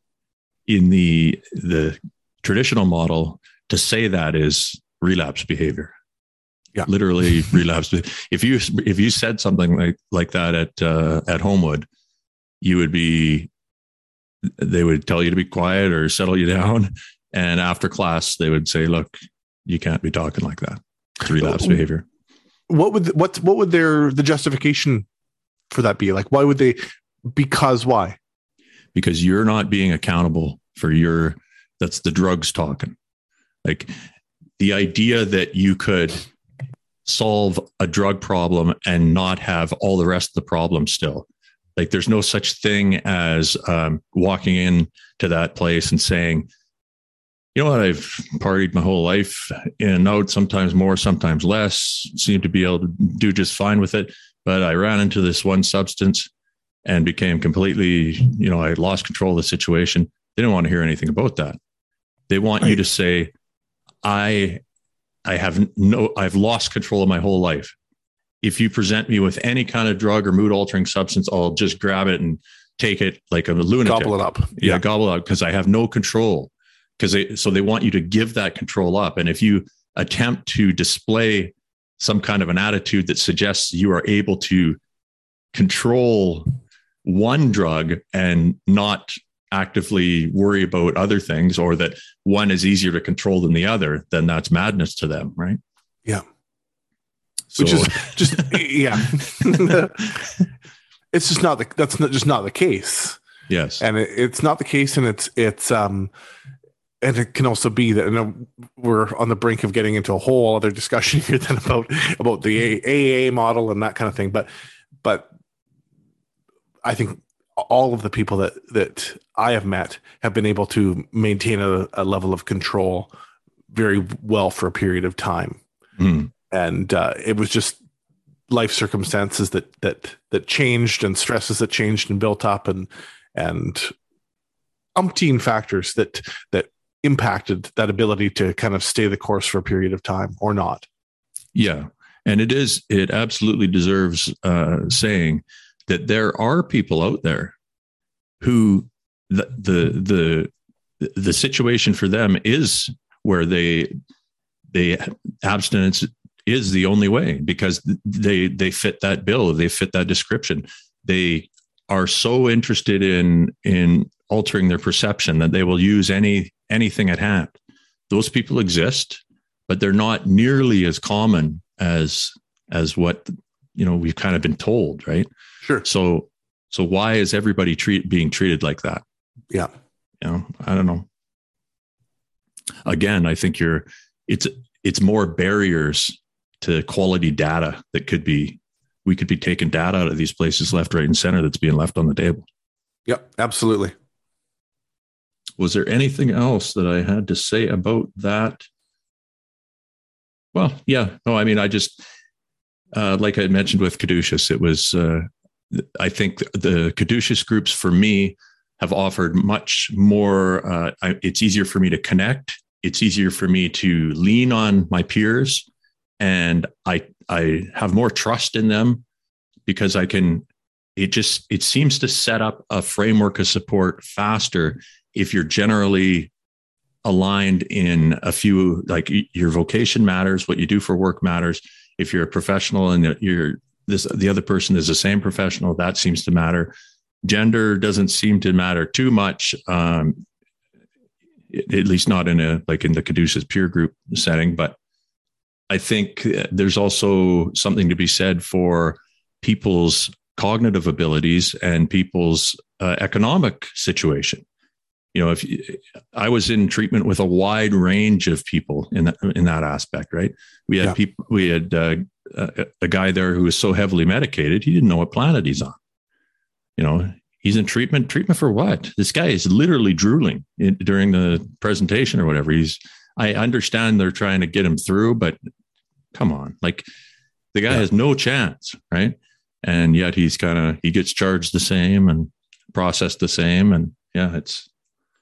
in the the traditional model to say that is relapse behavior. Yeah, literally relapse. If you if you said something like like that at uh, at Homewood, you would be they would tell you to be quiet or settle you down and after class, they would say, "Look, you can't be talking like that. It's relapse behavior." What would what what would their the justification for that be? Like, why would they? Because why? Because you're not being accountable for your. That's the drugs talking. Like the idea that you could solve a drug problem and not have all the rest of the problem still. Like there's no such thing as um, walking in to that place and saying, you know what? I've partied my whole life in and out, sometimes more, sometimes less, seem to be able to do just fine with it. But I ran into this one substance and became completely, you know, I lost control of the situation. They didn't want to hear anything about that. They want you to say, I I have no I've lost control of my whole life. If you present me with any kind of drug or mood altering substance, I'll just grab it and take it like a lunatic. Gobble it up. Yeah, yeah. gobble it up because I have no control because they so they want you to give that control up. And if you attempt to display some kind of an attitude that suggests you are able to control one drug and not actively worry about other things or that one is easier to control than the other then that's madness to them right? Yeah. So, which is just yeah. It's just not the that's not, just not the case. Yes. And it, it's not the case and it's it's um and it can also be that and we're on the brink of getting into a whole other discussion here then about about the AA model and that kind of thing. But but I think all of the people that that I have met have been able to maintain a, a level of control very well for a period of time, mm. and uh, it was just life circumstances that that that changed and stresses that changed and built up and and umpteen factors that that impacted that ability to kind of stay the course for a period of time or not. Yeah. And it is, it absolutely deserves uh, saying that there are people out there who the, the, the, the situation for them is where they, they abstinence is the only way because they, they fit that bill. They fit that description. They are so interested in, in altering their perception that they will use any anything at hand. Those people exist, but they're not nearly as common as as what you know we've kind of been told, right? Sure. So so why is everybody treat being treated like that? Yeah. You know, I don't know. Again, I think you're it's it's more barriers to quality data that could be we could be taking data out of these places left, right, and center that's being left on the table. Yep, absolutely was there anything else that I had to say about that? Well, yeah, no, I mean, I just, uh, like I mentioned with Caduceus, it was, uh, I think the Caduceus groups for me have offered much more. Uh, I, it's easier for me to connect. It's easier for me to lean on my peers, and I I have more trust in them because I can. It just it seems to set up a framework of support faster if you're generally aligned in a few like your vocation matters what you do for work matters. If you're a professional and you're this the other person is the same professional that seems to matter. Gender doesn't seem to matter too much um, at least not in a like in the caduceus peer group setting but i think uh, there's also something to be said for people's cognitive abilities and people's uh, economic situation you know if i was in treatment with a wide range of people in that in that aspect right? We had yeah. people we had uh, a, a guy there who was so heavily medicated he didn't know what planet he's on. You know he's in treatment treatment for what? This guy is literally drooling in, during the presentation or whatever. He's i understand they're trying to get him through but come on. Like the guy yeah. has no chance right? And yet he's kind of he gets charged the same and processed the same and yeah it's